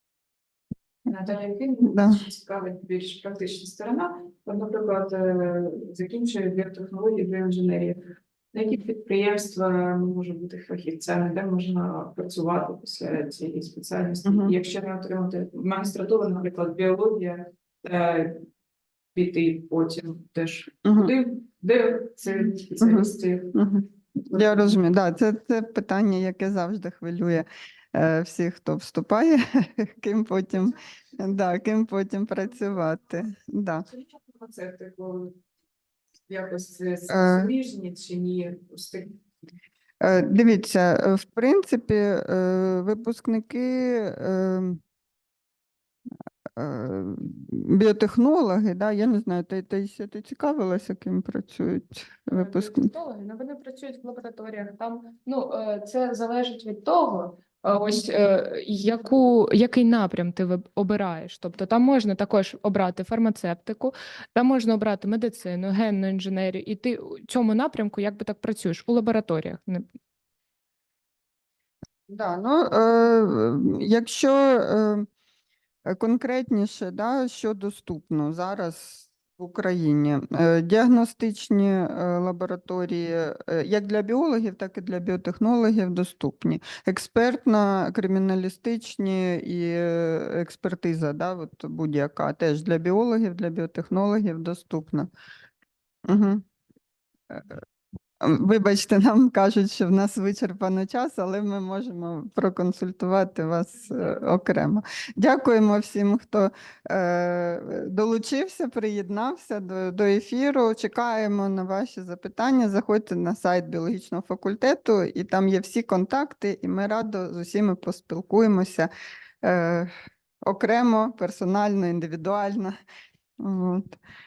Наталія Да. Цікавить більш практична сторона. Наприклад, е, закінчує біотехнології біоінженерії. На які підприємства може бути фахівцями, де можна працювати після цієї спеціальності? Мгм. І Якщо не отримати магістратуру, наприклад, біологія, е, піти потім теж Мгм. куди, де це спеціалісти? Мгм. Я розумію, да, це, це питання, яке завжди хвилює е, всіх, хто вступає, ким потім, да, ким потім працювати. Да. Це типу якось Е. суміжні чи ні? Е, Дивіться, в принципі, е, випускники е, е, біотехнологи, да, я не знаю, ти, ти, ти цікавилася, ким працюють випускники? Біотехнологи, ну вони працюють в лабораторіях. Там ну е, це залежить від того, е, ось е, яку який напрям ти обираєш. Тобто там можна також обрати фармацевтику, там можна обрати медицину, генну інженерію, і ти у цьому напрямку якби так працюєш у лабораторіях. Да, ну, е, якщо е, е, конкретніше, да, що доступно зараз в Україні, е, діагностичні е, лабораторії, е, як для біологів, так і для біотехнологів доступні. Експертно-криміналістичні і е, експертиза, да, от будь-яка, теж для біологів, для біотехнологів доступна. Угу. Вибачте, нам кажуть, що в нас вичерпано час, але ми можемо проконсультувати вас е, окремо. Дякуємо всім, хто е, долучився, приєднався до, до ефіру. Чекаємо на ваші запитання. Заходьте на сайт біологічного факультету, і там є всі контакти, і ми радо з усіма поспілкуємося е, окремо, персонально, індивідуально. От.